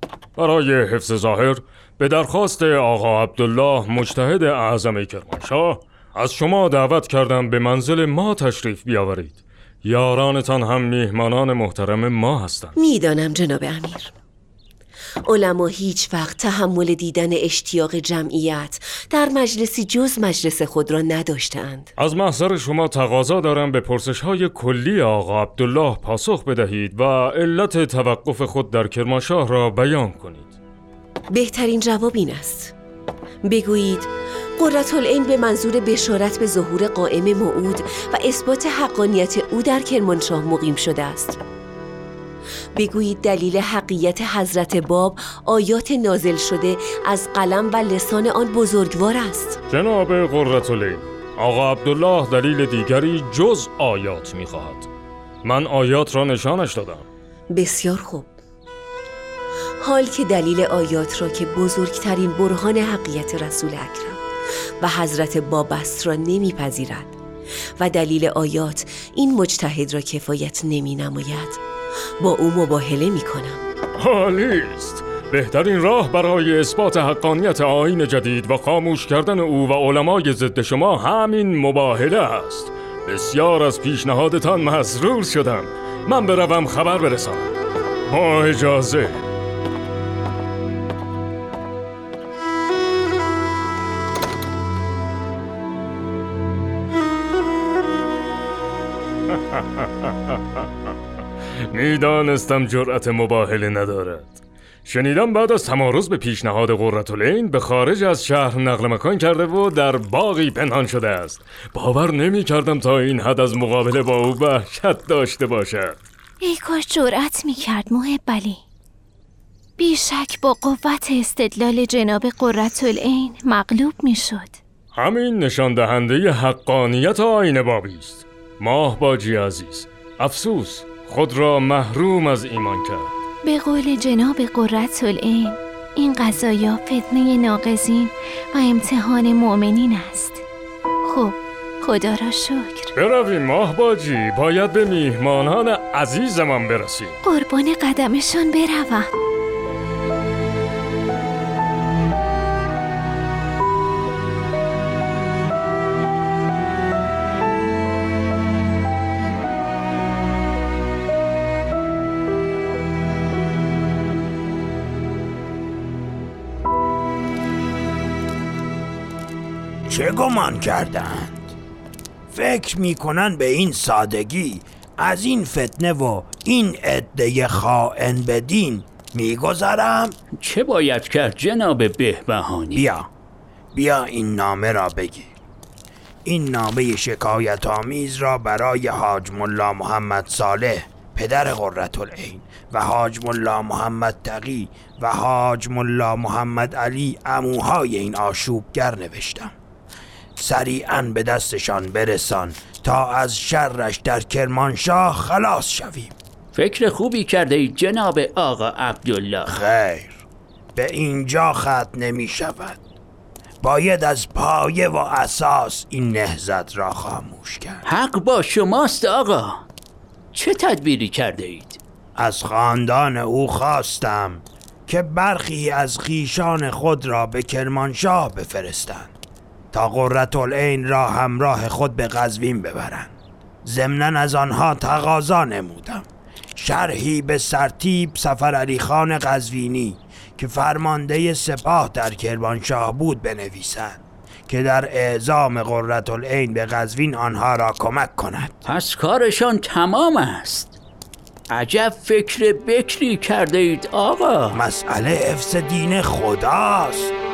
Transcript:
برای حفظ ظاهر به درخواست آقا عبدالله مجتهد اعظم کرمانشاه از شما دعوت کردم به منزل ما تشریف بیاورید. یارانتان هم میهمانان محترم ما هستند. می‌دانم جناب امیر. علما هیچ وقت تحمل دیدن اشتیاق جمعیت در مجلسی جز مجلس خود را نداشتند از محضر شما تقاضا دارم به پرسش های کلی آقا عبدالله پاسخ بدهید و علت توقف خود در کرمانشاه را بیان کنید. بهترین جواب این است. بگویید قررت العین به منظور بشارت به ظهور قائم موعود و اثبات حقانیت او در کرمانشاه مقیم شده است. بگویید دلیل حقیت حضرت باب آیات نازل شده از قلم و لسان آن بزرگوار است. جناب قررتالعین آقا عبدالله دلیل دیگری جز آیات می‌خواهد. من آیات را نشانش دادم. بسیار خوب. حال که دلیل آیات را که بزرگترین برهان حقیقت رسول اکرم و حضرت باب است را نمیپذیرد و دلیل آیات این مجتهد را کفایت نمی نماید با او مباهله می کنم حالی است. بهترین راه برای اثبات حقانیت آین جدید و خاموش کردن او و علمای ضد شما همین مباهله است. بسیار از پیشنهادتان مسرور شدم. من بروم خبر برسانم. با اجازه. می‌دانستم جرأت مباهله ندارد. شنیدم بعد از تمارز به پیشنهاد قررتالعین به خارج از شهر نقل مکان کرده و در باقی پنهان شده است. باور نمی کردم تا این حد از مقابله با او وحشت داشته باشد. ای کاش جرأت می کرد محب بیشک با قوت استدلال جناب قررتالعین مغلوب می شد همین نشان دهنده حقانیت آین بابی است. ماه باجی عزیز. افسوس. خود را محروم از ایمان کرد. به قول جناب قررت العین این قضایا فتنه ناقزین و امتحان مؤمنین است. خب خدا را شکر. برویم ماه باجی باید به میهمانان عزیزمان برسیم. قربان قدمشان بروم. چه گمان کردند؟ فکر می‌کنن به این سادگی از این فتنه و این عده خائن بدین میگذرم؟ چه باید کرد جناب بهبهانی؟ بیا بیا این نامه را بگیر این نامه شکایت آمیز را برای حاج ملا محمد صالح پدر قررت العین و حاج ملا محمد تقی و حاج ملا محمد علی اموهای این آشوبگر نوشتم سریعا به دستشان برسان تا از شرش در کرمانشاه خلاص شویم. فکر خوبی کرده ای جناب آقا عبدالله. خیر. به اینجا ختم نمی شود. باید از پایه و اساس این نهزت را خاموش کرد. حق با شماست آقا. چه تدبیری کرده اید؟ از خاندان او خواستم که برخی از خیشان خود را به کرمانشاه بفرستند. تا قررت العین را همراه خود به قزوین ببرند. ضمنا از آنها تقاضا نمودم. شرحی به سرتیب سفر علی خان قزوینی که فرمانده سپاه در کرمانشاه بود بنویسند که در اعزام قررت العین به قزوین آنها را کمک کند. پس کارشان تمام است. عجب فکر بکری کرده اید آقا. مسئله حفظ دین خداست.